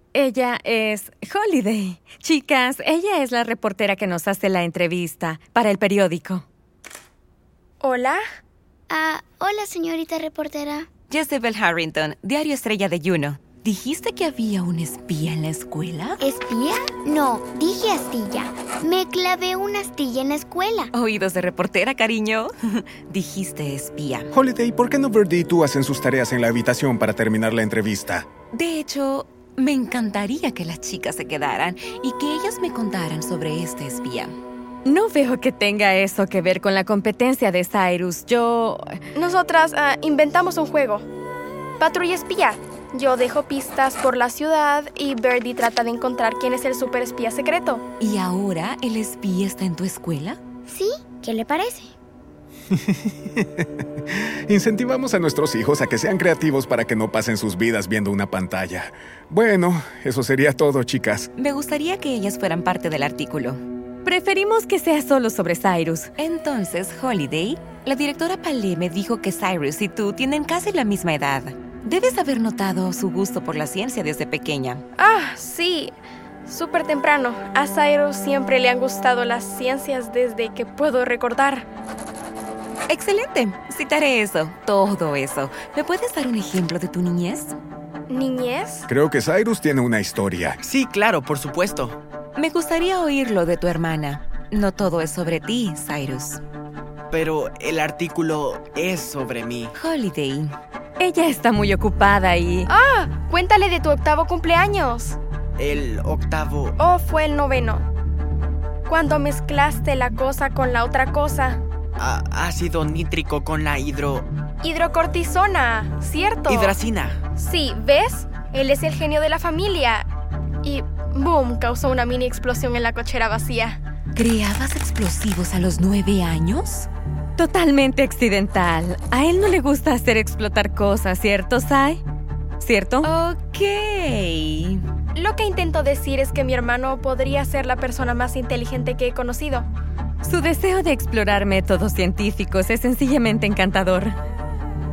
ella es Holiday. Chicas, ella es la reportera que nos hace la entrevista para el periódico. Hola. Ah, hola, señorita reportera. Jezebel Harrington, diario estrella de Juno. ¿Dijiste que había un espía en la escuela? ¿Espía? No, dije astilla. Me clavé una astilla en la escuela. Oídos de reportera, cariño. Dijiste espía. Holiday, ¿por qué no Birdie y tú hacen sus tareas en la habitación para terminar la entrevista? De hecho, me encantaría que las chicas se quedaran y que ellas me contaran sobre este espía. No veo que tenga eso que ver con la competencia de Cyrus. Yo... Nosotras ah, inventamos un juego. Patrulla espía. Yo dejo pistas por la ciudad y Birdie trata de encontrar quién es el super espía secreto. ¿Y ahora el espía está en tu escuela? ¿Sí? ¿Qué le parece? Incentivamos a nuestros hijos a que sean creativos para que no pasen sus vidas viendo una pantalla. Bueno, eso sería todo, chicas. Me gustaría que ellas fueran parte del artículo. Preferimos que sea solo sobre Cyrus. Entonces, Holiday, la directora Palé me dijo que Cyrus y tú tienen casi la misma edad. Debes haber notado su gusto por la ciencia desde pequeña. Ah, sí. Súper temprano. A Cyrus siempre le han gustado las ciencias desde que puedo recordar. Excelente. Citaré eso. Todo eso. ¿Me puedes dar un ejemplo de tu niñez? ¿Niñez? Creo que Cyrus tiene una historia. Sí, claro, por supuesto. Me gustaría oírlo de tu hermana. No todo es sobre ti, Cyrus. Pero el artículo es sobre mí. Holiday. Ella está muy ocupada y... oh, Ah, cuéntale de tu octavo cumpleaños. El octavo. ¿O fue el noveno? Cuando mezclaste la cosa con la otra cosa. a- ácido nítrico con la hidro. Hidrocortisona, ¿cierto? Hidracina. Sí, ¿ves? Él es el genio de la familia. Y boom, causó una mini explosión en la cochera vacía. ¿Creabas explosivos a los nueve años? Totalmente accidental. A él no le gusta hacer explotar cosas, ¿cierto, Sai? ¿Cierto? Ok. Lo que intento decir es que mi hermano podría ser la persona más inteligente que he conocido. Su deseo de explorar métodos científicos es sencillamente encantador.